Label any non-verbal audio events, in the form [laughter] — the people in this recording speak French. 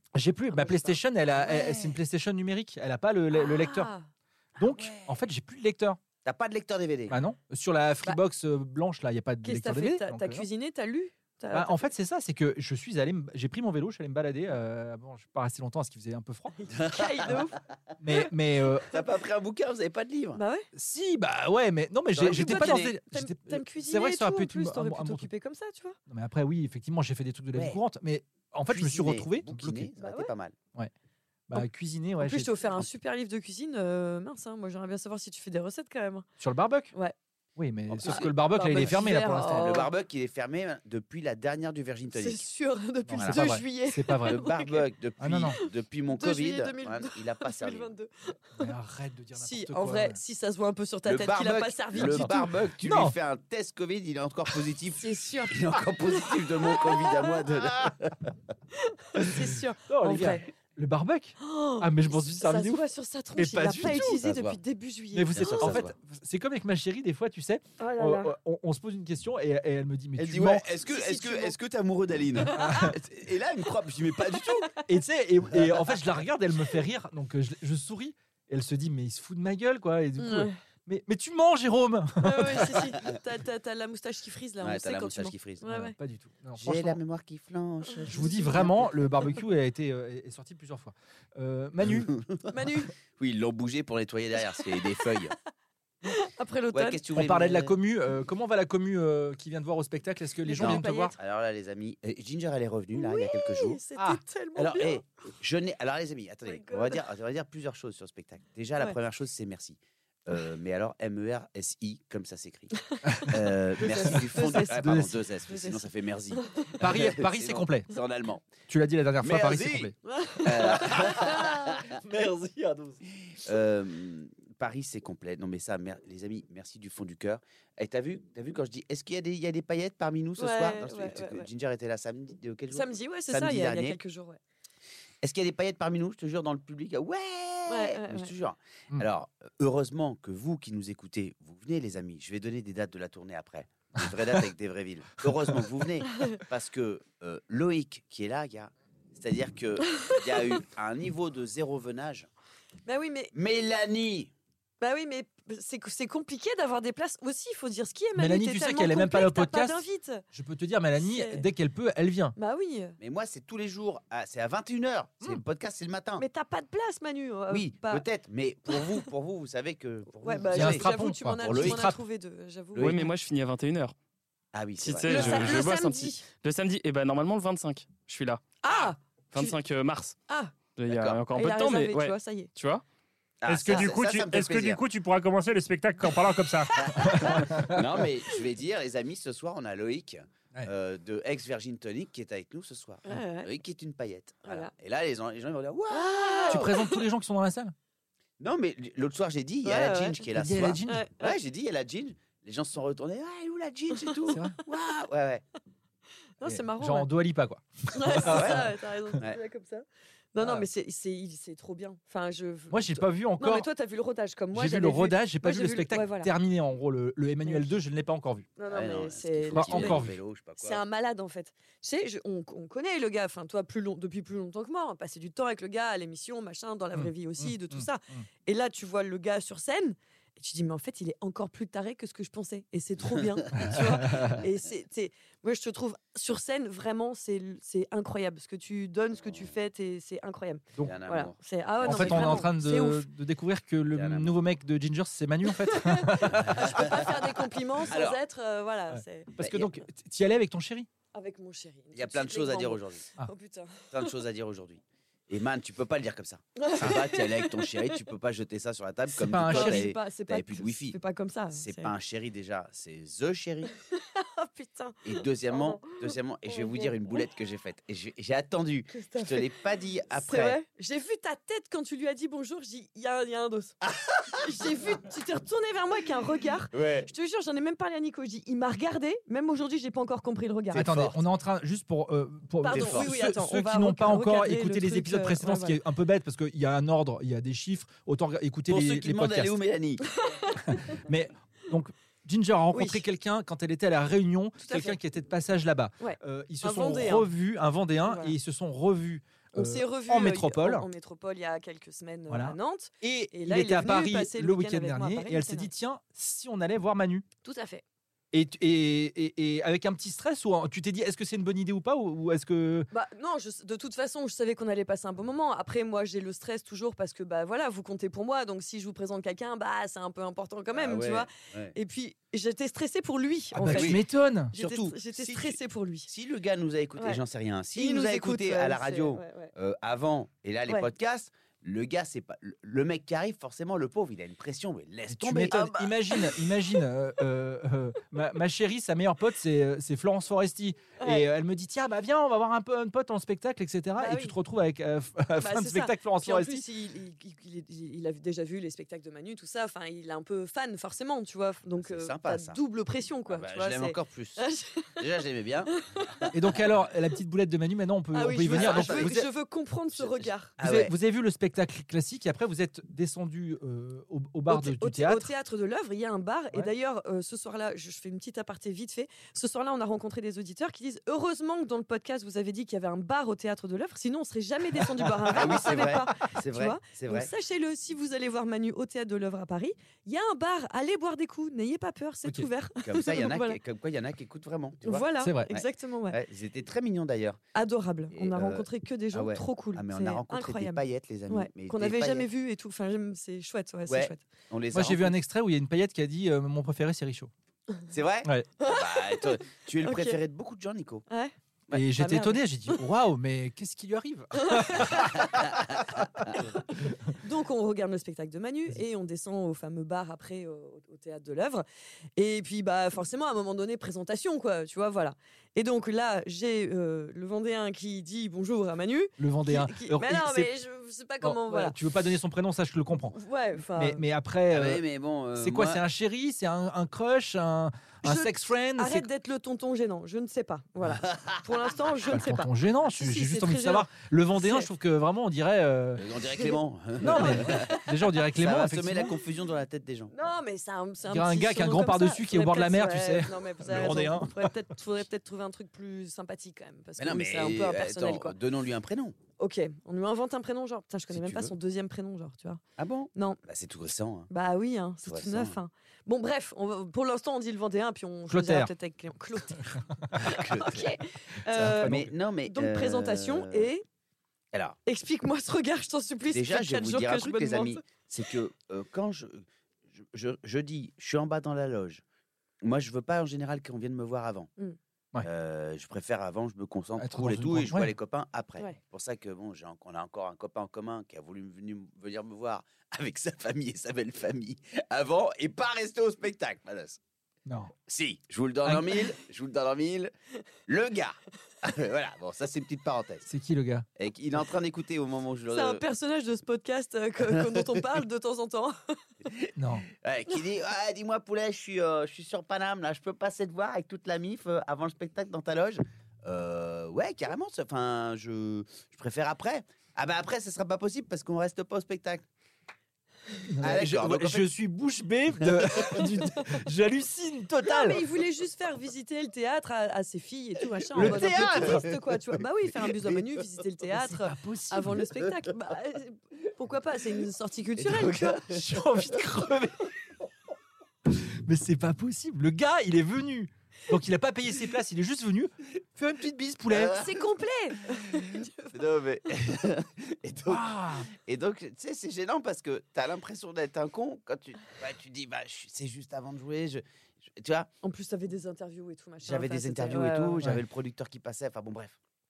J'ai plus. Ma Ah, mais je sais pas. PlayStation, elle a, elle- Ouais. c'est une PlayStation numérique. Elle a pas le, le- le lecteur. Ah. Donc ouais. en fait, j'ai plus de lecteur. T'as pas de lecteur DVD Bah non. Sur la Freebox euh, blanche là, il y a pas de Qu'est-ce que lecteur t'as DVD. fait T'as donc, t'as euh, cuisiné T'as lu T'as- Bah, Euh, t'as- en fait, c'est ça, c'est que je suis allé, me- j'ai pris mon vélo, je suis allé me balader. euh, bon, je suis pas resté longtemps parce qu'il faisait un peu froid. Caille de ouf. [laughs] Mais, mais euh, T'as pas pris un bouquin, vous avez pas de livre Bah ouais. si, bah ouais, mais non, mais T'aurais j'ai- pu j'étais pas dans. cuisiner. ces- T'aimes- j'étais- euh, T'aimes cuisiner C'est vrai que ça et aurait pu tout, en être une- plus. T'aurais un- pu un bon t'occuper comme ça, tu vois. Non, mais après, oui, effectivement, j'ai fait des trucs de la vie Ouais. courante, mais en fait, je me suis Cuisiner, retrouvé Bouquiner, bloqué. ça aurait Bah été pas mal. Bah, cuisiner, ouais, en plus, j'ai- je t'ai offert un super livre de cuisine. euh, mince, hein, moi j'aimerais bien savoir si tu fais des recettes quand même. sur le barbecue. Ouais. Oui, mais En plus, sauf c'est- que le barbecue, là, il est barbecue fermé là pour hiver, l'instant. Oh. Le barbecue, il est fermé depuis la dernière du Virgin C'est Tonic. sûr, depuis Non, le c'est 2 pas vrai. juillet. C'est pas vrai. [laughs] Le Le barbecue, depuis, Ah non, non. depuis mon 2 Covid, juillet hein, 2022. il a pas servi. 2022. [laughs] Mais arrête de dire n'importe Si, quoi. en vrai, si ça se voit un peu sur ta Le tête qu'il a pas barbecue, servi. le du tout. barbecue, tu Non. lui fais un test Covid, il est encore positif. C'est sûr, Il est encore positif de mon Covid à moi. De... Ah. c'est sûr. Non, en les gars, vrai. le barbecue. Oh, Ah, mais je m'en suis ça servi se de ouf. voit sur sa tronche. Il pas l'a du pas tout. utilisé Ça se voit. depuis début juillet. Mais vous Bien savez, sûr, en ça se fait, voit. c'est comme avec ma chérie, des fois, tu sais, Oh là on, là. on- on se pose une question et, et elle me dit, mais Elle tu dit mens. Ah. ouais, est-ce que Si, si, est-ce tu que mens. est-ce que t'es amoureux d'Aline Et là, elle me croit, je dis mais pas du tout. Et tu sais, [laughs] et, et en fait, je la regarde, elle me fait rire, donc euh, je, je souris. Et elle se dit, mais il se fout de ma gueule, quoi. Et du coup, euh, Ouais. mais, mais tu mens, Jérôme Ah ouais, si, si. T'as- T'as t'as la moustache qui frise là. on Ouais, sait t'as la quand tu moustache mens. qui frise. Ouais, ouais. [laughs] Pas du tout. Non, J'ai la franchement, mémoire qui flanche. je vous dis vraiment, le barbecue a été, euh, est est sorti plusieurs fois. Euh, Manu, Manu, Oui, ils l'ont bougé pour nettoyer derrière, parce qu'il y avait des feuilles. après Ouais, l'automne. qu'est-ce que tu on voulais parlait de la me- commu. euh, comment va la commu euh, qui vient de voir au spectacle Est-ce que les Les gens viennent te paillettes. voir Alors là, les amis, euh, Ginger, elle est revenue là il y a quelques jours. Oui, C'était Ah. tellement Alors, bien. Oh eh, je n'ai. Alors, les amis, attendez. my on va God. dire, on va dire plusieurs choses sur le spectacle. Déjà, la Ouais. première chose, c'est merci. Euh, mais alors, M-E-R-S-I, comme ça [laughs] s'écrit. Euh, Deux merci S, du fond deux du. S, Ah, deux pardon, S. deux S, parce que Deux sinon S. ça fait [laughs] merci. [laughs] Paris, Paris c'est bon, complet. C'est en allemand. Tu l'as dit la dernière fois, Paris c'est Merci. complet. Euh, Merci à tous. euh, Paris, c'est complet. Non, mais ça, mer- les amis, merci du fond du cœur. Et t'as vu, t'as vu quand je dis, est-ce qu'il y, a des- il y a des paillettes parmi nous ce Ouais, soir Non, c'est- ouais, c'est- ouais, ouais. Ginger était là samedi. euh, quel jour Samedi, ouais, c'est Samedi ça, il y, a, il y a dernier. quelques jours. Ouais. Est-ce qu'il y a des paillettes parmi nous Je te jure, dans le public, ah, ouais, ouais, Mais Je ouais. te jure. Mmh. Mm. Alors, heureusement que vous qui nous écoutez, vous venez, les amis. Je vais donner des dates de la tournée après. Des vraies dates avec des vraies villes. Heureusement que vous venez. Parce que euh, Loïc, qui est là, gars, c'est-à-dire qu'il y a eu un niveau de zéro venage. Bah oui, mais, Mélanie bah oui, mais c'est, c'est compliqué d'avoir des places aussi, il faut dire ce qui est. Manu, Mélanie, t'es tu sais tellement qu'elle est même pas là au complet que t'as podcast. d'invite. Je peux te dire, Mélanie, C'est- dès qu'elle peut, elle vient. Bah oui, Mais moi, c'est tous les jours. à- C'est à 21h. C'est Mm. Le podcast, c'est le matin. Mmh. mais t'as pas de place, Manu. euh, oui, pas- peut-être. Mais pour vous, pour vous, vous savez que. pour Ouais, vous, bah, vous Il y a un j'avoue, savez. strapon, j'avoue, tu m'en quoi, as, pour tu Loïc. m'en as trouvé deux, j'avoue. Loïc. Oui, mais moi je finis à 21h. Ah oui, c'est Si tu vrai. sais, le, je, sa- je le bosse un petit. samedi. Le samedi, et ben normalement le 25, je suis là. Ah, 25 euh, mars. Ah. Il y a D'accord. encore un il peu a de temps, réservé, mais tu ouais. vois, ça y est. Tu vois Ah, Est-ce que, ça, du, ça, coup, ça, tu, ça me fait est-ce que du plaisir. coup tu pourras commencer le spectacle en parlant comme ça [laughs] Non, mais je vais dire, les amis, ce soir, on a Loïc Ouais. euh, de ex-Virgin Tonic qui est avec nous ce soir. Ouais, ouais. Loïc qui est une paillette. Voilà. Voilà. Et là, les gens, les gens ils vont dire Waouh Ah, Tu présentes tous les gens qui sont dans la salle Non, mais l'autre soir, j'ai dit, il y a Ouais, la ouais. Ginge qui est là Il ce y a soir. la Ginge. ouais, ouais. Ouais, j'ai dit, il y a la Ginge. Les gens se sont retournés. Ah, elle est où la Ginge [laughs] et tout C'est vrai. Waouh Ouais, ouais. Non, c'est marrant. Genre, ouais. en Dua Lipa, quoi. [laughs] Ouais, c'est ça, ouais, t'as raison. Ouais. Ouais, comme ça. Non, non, Ah. mais c'est, c'est, il- c'est trop bien. Enfin, je... Moi, j'ai pas vu encore. Non, mais toi, t'as vu le rodage comme moi. j'ai vu j'avais le rodage, j'ai pas moi, vu j'ai le vu le- ouais, spectacle voilà. terminé. En gros, le, le Emmanuel 2, je ne l'ai pas encore vu. Non, non, Ah, mais non, est-ce c'est... qu'il faut Bah, qu'il encore aille en vu. vélo, je sais pas quoi. C'est un malade en fait. Tu sais, je- on, on connaît le gars, enfin toi plus long, depuis plus longtemps que moi, on passait du temps avec le gars à l'émission, machin, dans la vraie Mm, vie aussi, mm, de tout mm, ça. mm. Et là, tu vois le gars sur scène, et tu dis, mais en fait, il est encore plus taré que ce que je pensais. Et c'est trop [laughs] bien. tu vois et c'est, c'est- moi, je te trouve sur scène, vraiment, c'est, l- c'est incroyable. Ce que tu donnes, ce que tu fais, t'es- c'est incroyable. [laughs] Il y a un Voilà. amour. C'est, ah ouais, Mmh. en non, fait, mais on est en train vraiment, c'est de, [laughs] ouf. de découvrir que le Il y en a marre. nouveau mec de Ginger, c'est Manu, en fait. Je peux pas faire des compliments sans Alors. être. euh, voilà. Ouais. C'est Parce Bah, que il y a- donc, t'y allais avec ton chéri. avec mon chéri. Il y a plein de choses à dire aujourd'hui. Ah. Oh putain. Plein de choses à dire aujourd'hui. Et man, tu peux pas le dire comme ça. Ah. [laughs] Ça va, t'es allé avec ton chéri, tu peux pas jeter ça sur la table C'est comme pas Ah, un toi, chéri. t'avais- c'est pas, c'est t'avais pas, plus de wifi. C'est pas comme ça. C'est pas un chéri déjà, c'est the chéri. [laughs] Oh putain, Et deuxièmement, Pardon. deuxièmement, et je vais vous Pardon. dire une boulette que j'ai faite. Et j'ai j'ai attendu. qu'est-ce que Je t'as te fait l'ai pas dit C'est après. vrai J'ai vu ta tête quand tu lui as dit bonjour, j'ai dit, il y, a un- il y a un dos. Ah. [laughs] j'ai vu, tu t'es retourné vers moi avec un regard. Ouais. Je te jure, j'en ai même parlé à Nico. Je dis, il m'a regardé, même aujourd'hui, j'ai pas encore compris le regard. C'est Attendez, forte. on est en train, juste pour, euh, pour Pardon, oui, ceux, oui, attends, ceux on va qui n'ont pas reca- encore recadrer écouté le les truc, épisodes euh, précédents, ouais, ce qui est un peu bête parce qu'il y a un ordre, il y a des chiffres, autant écouter Pour les, ceux qui les demandent, elle est podcasts. où Mélanie Mais donc, Ginger a rencontré Oui. quelqu'un quand elle était à la Réunion, à quelqu'un fait. qui était de passage là-bas. Ouais. Euh, ils se Un sont Vendéen. revus, un Vendéen, Voilà. et ils se sont revus On euh, s'est revus en euh, métropole. En, en métropole, il y a quelques semaines euh, Voilà. à Nantes. Et, Et il là, il était est à venu Paris passer le le week-end week-end avec moi à dernier, Paris, et elle le s'est week-end dit tiens, si on allait voir Manu. Tout à fait. Et, tu- et, et, et avec un petit stress, ou un- tu t'es dit est-ce que c'est une bonne idée ou pas, ou, ou est-ce que Bah non, je- de toute façon, je savais qu'on allait passer un bon moment. Après, moi, j'ai le stress toujours parce que bah voilà, vous comptez pour moi. Donc si je vous présente quelqu'un, bah c'est un peu important quand même, Ah ouais, tu vois. ouais. Et puis j'étais stressée pour lui Ah en bah, fait. tu m'étonnes. J'étais- Surtout, j'étais si tu- stressée pour lui. Si le gars nous a écouté, Ouais. j'en sais rien. S'il Il nous, a écoute, écouté ouais, à la c'est- radio ouais, ouais. euh, avant et là les Ouais. podcasts, le gars c'est pas le- le mec qui arrive forcément le pauvre, il a une pression mais laisse Tu tomber. m'étonnes. Ah bah, Imagine, imagine. [laughs] euh, euh, euh, ma, ma chérie, sa meilleure pote, c'est euh, c'est Florence Foresti. Ouais. Bah Et euh, elle me dit tiens, bah viens, on va voir un peu un pote en spectacle, etc. et oui. Bah, tu te retrouves avec euh, [laughs] fin c'est de ça. spectacle Florence Puis en Foresti. plus, il, il- il- il- il a déjà vu les spectacles de Manu, tout ça. Enfin, il est un peu fan, forcément, tu vois. Donc, C'est euh, sympa, t'as ça. double pression, quoi. ah bah, tu vois, je l'aime c'est- encore [laughs] plus. Ah, je- Déjà, je l'aimais bien. Et donc alors, la petite boulette de Manu, maintenant on peut, ah on oui, peut y je veux- venir. ah, Donc, je, veux, vous êtes- je veux comprendre ce Je- je- regard. Ah vous, ouais. avez, vous avez vu le spectacle classique et après vous êtes descendu euh, au, au bar au, de- thé- au du thé- au théâtre. théâtre de l'œuvre, il y a un bar. Et Ouais. d'ailleurs, euh, ce soir-là, je, je fais une petite aparté vite fait. Ce soir-là, on a rencontré des auditeurs qui disent Heureusement que dans le podcast, vous avez dit qu'il y avait un bar au théâtre de l'œuvre, sinon on serait jamais descendu boire un verre, Ah on oui, ne c'est savait vrai. pas. C'est Tu vrai, vois c'est Donc vrai. sachez-le, si vous allez voir Manu au théâtre de l'œuvre à Paris, il y a un bar, allez boire des coups, n'ayez pas peur, c'est Ok. ouvert. Comme ça, il y en a, Donc voilà. qui, comme quoi, il y en a qui écoutent vraiment. Tu vois Voilà, C'est vrai. exactement. Ouais. Ouais, ils étaient très mignons d'ailleurs. Adorable. Et, on a euh, rencontré que des gens ah ouais. trop cool. Ah, mais on C'est a rencontré des incroyable. paillettes, les amis. Ouais, mais qu'on des n'avait jamais paillettes. vu et tout. Enfin, j'aime- c'est chouette, ouais, Ouais. c'est chouette. On les Moi a j'ai vu un rencontrés. extrait où il y a une paillette qui a dit euh, mon préféré c'est Richaud. C'est vrai Ouais. Bah, toi, Tu es le Ok. préféré de beaucoup de gens, Nico. Ouais. Ouais. Et Ah, j'étais merde. étonné, j'ai [laughs] dit waouh mais qu'est-ce qui lui arrive hein, Donc on regarde le spectacle de Manu Vas-y. et on descend au fameux bar après euh, au, au théâtre de l'œuvre. Et puis bah forcément à un moment donné présentation quoi, tu vois voilà. Et donc là j'ai euh, le Vendéen qui dit bonjour à Manu. Le qui- Vendéen. qui- Alors, mais il- non c'est- mais je sais pas Bon, comment voilà, voilà. Tu veux pas donner son prénom, ça je le comprends. Ouais enfin. Mais, mais après, Ah euh, ouais, mais bon, euh, c'est quoi moi- C'est un chéri C'est un, un crush Un, un Je- sex friend Hmm, C'est Arrête d'être le tonton gênant, je ne sais pas. [laughs] Voilà. Pour l'instant, je ne sais pas. tonton gênant. je- Ah, Si, J'ai si, juste c'est envie de très savoir. Le Vendéen, C'est- je trouve que vraiment, on dirait. euh, Euh, On dirait Clément. [laughs] Non, mais déjà, on dirait Clément. Ça va semer effectivement. la confusion dans la tête des gens. Non, mais c'est un, c'est Il y a un petit gars qui a un surnom grand comme ça. par-dessus qui est au Faudrait bord de la peut-être- mer, tu ouais, sais. Non, mais vous Le avez raison. Vendéen. Faudrait peut-être faudrait peut-être trouver un truc plus sympathique quand même. Parce Mais que non, mais c'est un peu euh, impersonnel, attends, quoi. donnons-lui un prénom. Ok, on lui invente un prénom, genre. Putain, je connais Si même tu pas veux. son deuxième prénom, genre, tu vois. Ah bon Non. Bah, C'est tout récent. hein. Bah oui, hein, c'est Ouais, tout ça, neuf. hein. Bon, bref, on va- pour l'instant, on dit le 21, puis on Clotaire. choisira peut-être avec Clément. [laughs] Clotaire. hein. [laughs] ok. Euh, mais non, mais donc, euh, présentation et. alors Explique-moi ce regard, je t'en supplie. ça déjà, fait je vais quatre vous jours dire que un je truc, me les demande. amis, c'est que euh, quand je, je, je, je dis, je suis en bas dans la loge. Moi, je veux pas en général qu'on vienne me voir avant. Mm. Ouais. Euh, je préfère avant, je me concentre Être cool dans et une tout, et grande- je vois ouais. les copains après. Ouais. C'est pour ça que bon, j'ai en- on a encore un copain en commun qui a voulu me- venu me- venir me voir [laughs] avec sa famille et sa belle famille avant et pas rester au spectacle. Manos. Non. Si, je vous le donne en mille, je vous le donne en mille. Le gars. [laughs] voilà, bon, ça c'est une petite parenthèse. C'est qui le gars Et il est en train d'écouter au moment où je le. C'est un personnage de ce podcast euh, que- dont on parle de temps [laughs] en temps. Non. Ouais, qui dit Ouais, Dis-moi, poulet, je suis, euh, je suis sur Paname, là, je peux passer te voir avec toute la mif euh, avant le spectacle dans ta loge Euh, Ouais, carrément, ça- enfin, je, je préfère après. Ah bah après, ça sera pas possible parce qu'on reste pas au spectacle. Ah, d'accord, je, donc en je suis bouche bée. de- [laughs] du- J'hallucine Non, total. mais il voulait juste faire visiter le théâtre à, à ses filles et tout machin. en Le mode un peu théâtre touriste, quoi, tu vois. Bah oui, faire un bus à menu, visiter le C'est théâtre pas possible. avant le spectacle. Bah, euh, pourquoi pas C'est une sortie culturelle. donc, tu vois. [laughs] J'ai envie de crever. Mais c'est pas possible. Le gars, il est venu. Donc il a pas payé ses places, il est juste venu. Fais une petite euh, bise, Ah, poulet. C'est complet. [laughs] Non, [laughs] mais- Et donc, Ah. Et donc, tu sais, c'est gênant parce que tu as l'impression d'être un con quand tu, bah, tu dis, bah, je suis- c'est juste avant de jouer. Je, je- tu vois, En plus, t'avais des interviews et tout machin. j'avais Enfin, des c'était- interviews ouais, et tout, ouais, ouais. j'avais le producteur qui passait, enfin bon, bref. [laughs]